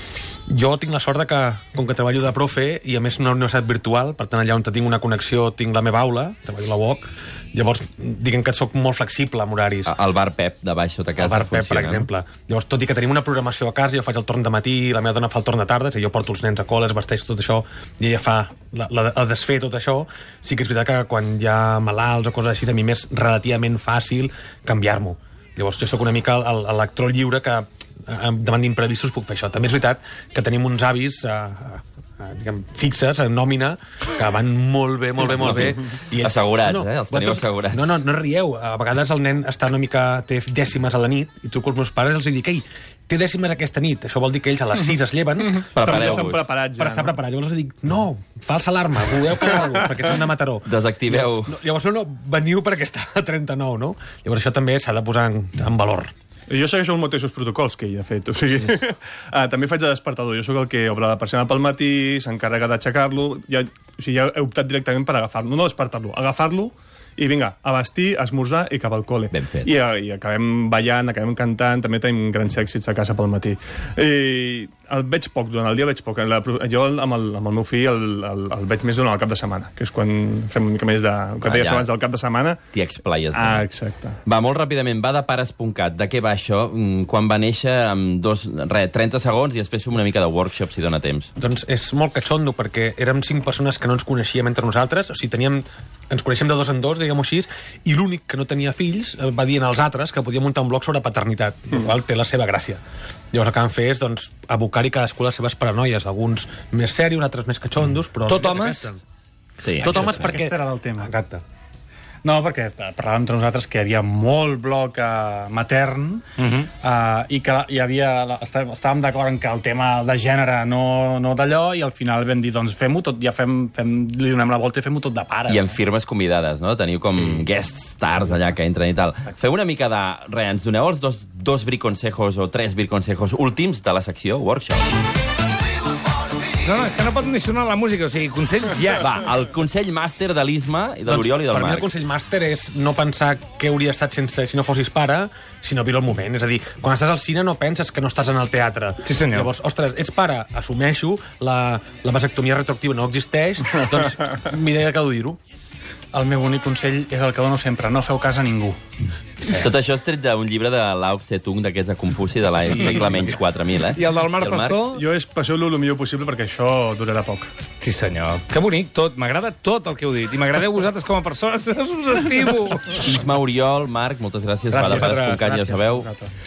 Jo tinc la sort de que, com que treballo de profe, i a més una universitat virtual, per tant allà on tinc una connexió tinc la meva aula, treballo a la UOC, llavors diguem que sóc molt flexible amb Ah, horaris. A- El bar Pep de baix sota casa el bar Pep, per funciona. exemple. Llavors, tot i que tenim una programació a casa, jo faig el torn de matí, la meva dona fa el torn de tarda, és a dir, jo porto els nens a col·les, vesteix tot això, i ella fa la, la, el desfer tot això, sí que és veritat que quan hi ha malalts o coses així, a mi m'és relativament fàcil canviar-m'ho. Llavors, jo sóc una mica el- el- l'actor lliure que eh, davant d'imprevistos puc fer això. També és veritat que tenim uns avis eh, eh, diguem, fixes, en nòmina, que van molt bé, molt bé, molt bé. ells- Assegurats, eh? Els teniu vosaltres- assegurats. No, no, no rieu. A vegades el nen està una mica... té dècimes a la nit i truco als meus pares i els dic, ei, té dècimes aquesta nit. Això vol dir que ells a les 6 es lleven Estan Prepareu-vos. preparats ja. per estar no? preparats. Llavors els dic, no, falsa alarma, voleu que no, perquè són de Mataró. Desactiveu. No, llavors, no, no, veniu perquè està a 39, no? Llavors això també s'ha de posar en, en valor. Jo segueixo els mateixos protocols que ell ha fet. O sigui, ah, també faig de despertador. Jo sóc el que obre la persiana pel matí, s'encarrega d'aixecar-lo. Ja, o sigui, ja he optat directament per agafar-lo. No despertar-lo, agafar-lo i vinga, a vestir, a esmorzar i cap al col·le. Ben fet. I, a- I acabem ballant, acabem cantant, també tenim grans èxits a casa pel matí. I el veig poc, durant el dia veig poc. La, jo amb el, amb el meu fill el, el, el veig més durant el cap de setmana, que és quan fem una mica més de... El que Ah, deies ja. abans del cap de setmana. T'hi explayes. no? Ah, exacte. Va, molt ràpidament, va de pares.cat. De què va això? Mm, Quan va néixer, amb dos, re, 30 segons, i després fem una mica de workshop, si dóna temps. Doncs és molt catxondo, perquè érem cinc persones que no ens coneixíem entre nosaltres, o sigui, teníem, ens coneixem de dos en dos, diguem-ho així, i l'únic que no tenia fills eh, va dir als altres que podia muntar un blog sobre paternitat, mm. el qual té la seva gràcia. Llavors el que van fer és doncs, abocar-hi cadascú les seves paranoies, alguns més serios, altres més catxondos, però... Tot la idea homes? és aquesta. Sí, Tot homes sí. perquè... Aquest era el tema. Exacte. No, perquè parlàvem entre nosaltres que hi havia molt bloc eh, matern uh -huh. eh, i que hi havia, la- estàvem estàvem d'acord en que el tema de gènere no, no d'allò i al final vam dir, doncs fem-ho tot, ja fem, fem, li donem la volta i fem-ho tot de pare. I amb firmes convidades, no? Teniu com sí. guest stars allà que entren i tal. Feu una mica de... Re, ens doneu els dos, dos briconsejos o tres briconsejos últims de la secció workshop. No, no, és que no pot ni sonar la música, o sigui, consells ja. Va, el consell màster de l'Isma, i de l'Oriol i del per mi el Marc. consell màster és no pensar què hauria estat sense, si no fossis pare, sinó viure el moment. És a dir, quan estàs al cine no penses que no estàs en el teatre. Sí, senyor. Llavors, ostres, ets pare, assumeixo, la, la vasectomia retroactiva no existeix, doncs m'he que dir-ho. El meu únic consell és el que dono sempre, no feu cas a ningú. Tot això és tret d'un llibre de Lao Tse Tung, d'aquests de Confuci, de l'any sí. menys 4.000, eh? I el del Marc Pastor? Jo és passeu-lo el millor possible perquè això durarà poc. Sí, senyor. Que bonic tot, m'agrada tot el que heu dit. I m'agradeu vosaltres com a persones, us estimo. Isma, Oriol, Marc, moltes gràcies. Gràcies, va, de pares, vosaltres. Concat, ja Gràcies, sabeu.